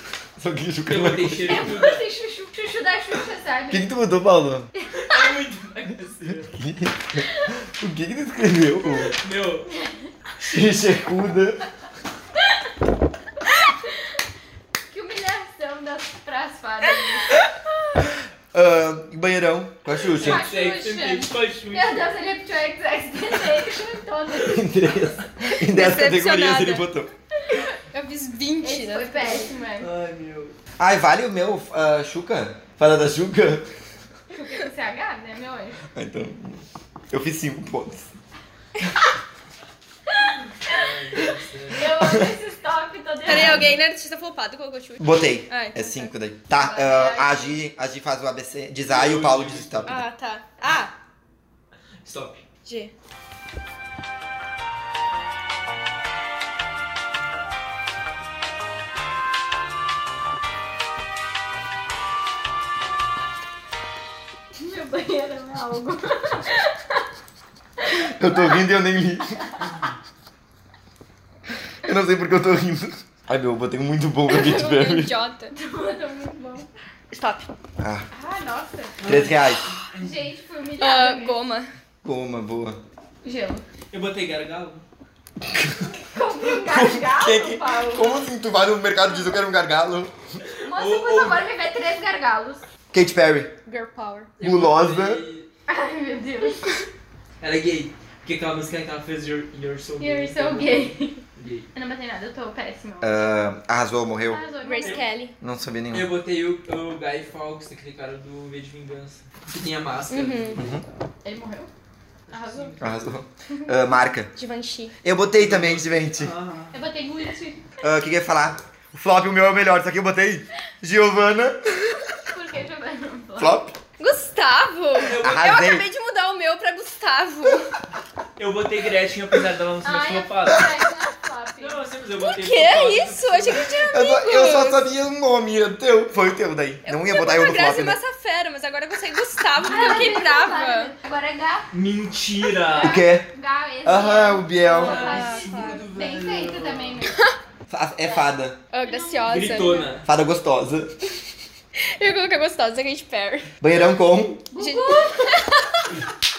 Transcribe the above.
Só que Xuca Eu não é. botei O cheiro Eu botei chuchu, chuchu da Xuxa, sabe? que que tu botou, Paulo? É muito agressivo. O que que tu escreveu? Meu, Xixecuda. Que humilhação das pras fadas. Ah, banheirão com a Xuxa. XX Temptation. Pode Meu Deus, ele repetiu o XX Temptation todo. Em três. Em dez categorias Decepcionada. ele botou. Eu fiz 20, Esse né? foi péssimo, é. Ai, meu. Ai, vale o meu, ah, Xuca? Fada da Xuca? Chuca com CH, né, meu anjo? Ah, então. Eu fiz cinco pontos. Ai, meu Deus do céu. Eu amo esse stop todo Peraí, errado. alguém na artista flopado colocou Xuxa. Botei. Ah, então é tá. 5 daí. Tá, ah, a, Gi, a Gi faz o ABC, diz A e o Paulo diz stop. Ah, tá. Ah, Stop. G. Meu banheiro é algo. Eu tô rindo e eu nem li. Eu não sei porque eu tô rindo. Ai meu, eu botei um muito bom pra Katy Perry. Idiota. Tá muito bom. Stop. Ah, Ah, nossa. 3 reais. Gente, fui Ah, humilhada. mesmo. goma. Goma, boa. Gelo. Eu botei gargalo. Comprei um gargalo, Que que- Paulo. Como assim tu vai no mercado e diz eu quero um gargalo? Moça, Ou- por ou- favor, me vê três gargalos. Katy Perry. Girl power. Eu Gulosa. botei- Ai, meu Deus. Ela é gay. Porque aquela música que ela fez, You're, you're So Gay. You're so gay. Gay. Eu não botei nada, eu tô péssima. Ah, arrasou, morreu. Arrasou, Grace Kelly. Não sabia nenhum. Eu botei o, o Guy Fawkes, aquele cara do V de Vingança. Que tem a máscara. Uhum. Ele morreu? Arrasou. Arrasou. Ah, marca. Givenchy. Eu botei também, gente. Ah, Eu botei Gucci. Ah, O que que eu ia falar? O flop, o meu é o melhor, só que eu botei Giovanna. Porque jogando bola. Flop. Gustavo! Eu Arrasei. acabei de mudar o meu pra Gustavo. eu botei Gretchen, apesar dela não ser mais Ai, eu flopada. fui Não, assim, mas eu botei. que é isso? Eu achei que tinha Eu só, eu só sabia o nome, o teu. Foi o teu daí. não ia botar eu uma no flop, Grazi né? Massafera, mas agora eu gostei Gustavo porque eu fiquei brava. Agora é Gá. Mentira! O quê? Gá, esse. Aham, é o Biel. Ah, absurdo, Bem velho. feito também, né? meu. Fa- É fada. Ah, graciosa. Gritona. Fada gostosa. Eu ia colocar gostosa, Kate Perry. Banheirão com Didi-